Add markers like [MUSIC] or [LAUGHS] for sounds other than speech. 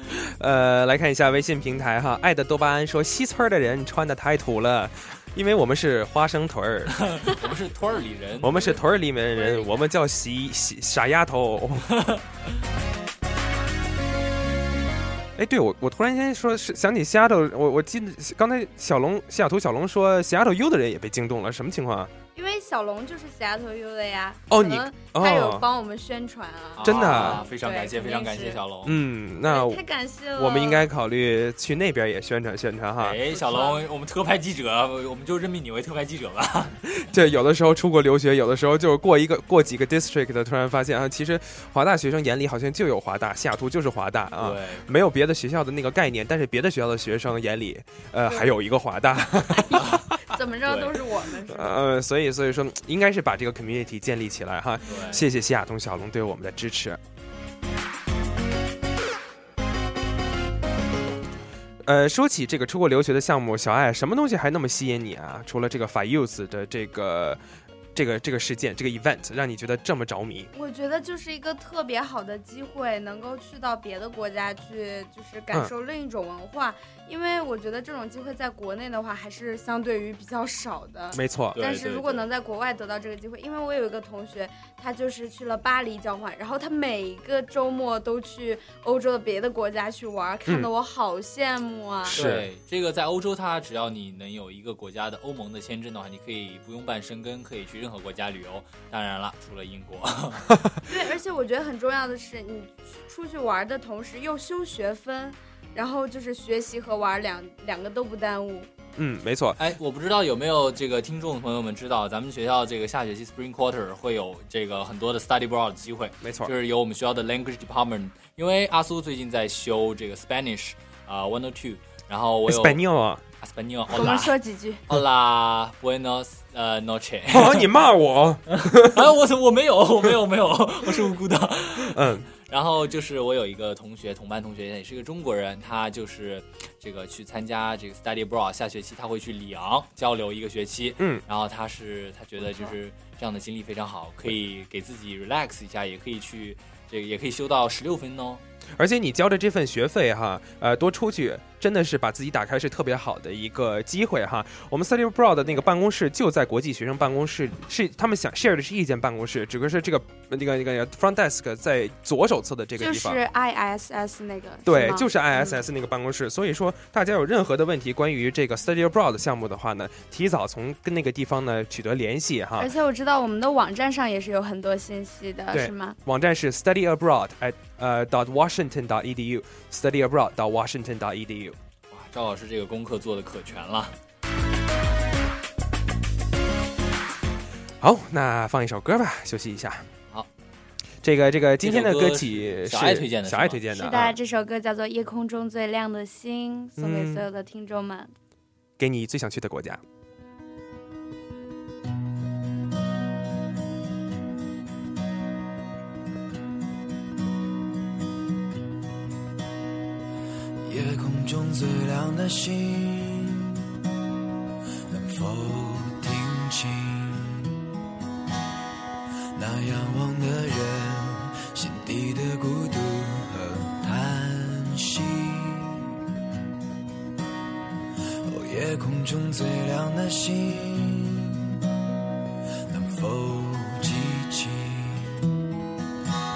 呃，来看一下微信平台哈，爱的多巴胺说西村儿的人穿的太土了。因为我们是花生屯儿， [LAUGHS] 我们是土耳其人，我们是屯儿里面的人，我们叫喜喜傻丫头。哎，对我，我突然间说是想起西雅图，我我记得刚才小龙西雅图小龙说西雅图 U 的人也被惊动了，什么情况啊？因为小龙就是西雅图 U 的呀，哦可你能他有哦，帮我们宣传啊。真的啊非常对感谢，非肯定常感谢是小龙。嗯，对那太感谢了。我们应该考虑去那边也宣传宣传哈。哎，小龙，我们特派记者，我们就任命你为特派记者吧。这有的时候出国留学，有的时候就是过一个过几个 district，突然发现啊，其实华大学生眼里好像就有华大，西雅图就是华大啊，对，没有别的学校的那个概念，但是别的学校的学生眼里，呃，还有一个华大，怎么着都是我们是吧？呃，所以所以说嗯应该是把这个 community 建立起来哈。对谢谢西雅图小龙对我们的支持。呃，说起这个出国留学的项目，小艾，什么东西还那么吸引你啊？除了这个法 use 的这个这个这个事件，这个 event 让你觉得这么着迷？我觉得就是一个特别好的机会，能够去到别的国家去，就是嗯感受另一种文化。因为我觉得这种机会在国内的话，还是相对于比较少的。没错，对但是对如果对能在国外得到这个机会，因为我有一个同学，他就是去了巴黎交换，然后他每一个周末都去欧洲的别的国家去嗯玩，看得我好羡慕啊！是对这个在欧洲，它只要你能有一个国家的欧盟的签证的话，你可以不用办申根，可以去任何国家旅游。当然了，除了英国， [LAUGHS] 对，而且我觉得很重要的是，你出去玩的同时又修学分，然后就是学习和玩两两个都不耽误。嗯，没错，哎，我不知道有没有这个听众朋友们知道，咱们学校这个下学期 spring quarter 会有这个很多的 study abroad 的机会。没错就，是由我们学校的 language department，因为阿苏最近在修这个 Spanish 啊、1 one or two，然后我有 [LAUGHS] Espanol 啊阿斯班尼奥，我们说几句。好啦，Buenos 呃 noche。 [LAUGHS] 哦，你骂我？啊，我我没有，我没有，没有，我是无辜的。嗯，然后就是我有一个同学，同班同学也是个中国人，他就是这个去参加这个 study abroad，下学期他会去里昂交流一个学期。嗯，然后他是他觉得就是这样的经历非常好，可以给自己 relax 一下，也可以去这个也可以修到十六分哦。而且你交的这份学费哈，呃，多出去真的是把自己打开是特别好的一个机会哈。我们 Study Abroad 的那个办公室就在国际学生办公室，是他们想 share 的是一间办公室，只不过是这个那个那个 front desk 在左手侧的这个就地是方。 ISS 那个，对，吗嗯就是啊 ISS 那个办公室，所以说大家有任何的问题关于这个 Study Abroad 的项目的话呢，提早从跟那个地方呢取得联系哈而。且我知道我们的网站上也是有很多信息的，对是吗？网站是 study abroad at 呃 dot washington dot edu study abroad dot washington dot E edu。哇，赵老师这个功课做的可全了。好，那放一首歌吧，休息一下。好，这个这个今天的这首歌曲是是小爱推荐的是小吗爱推荐是的，的，啊，这首歌叫做《夜空中最亮的星》，送给所有的听众们。给你最想去的国家。夜空中最亮的星，能否听清？那仰望的人心底的孤独和叹息。哦，夜空中最亮的星，能否记起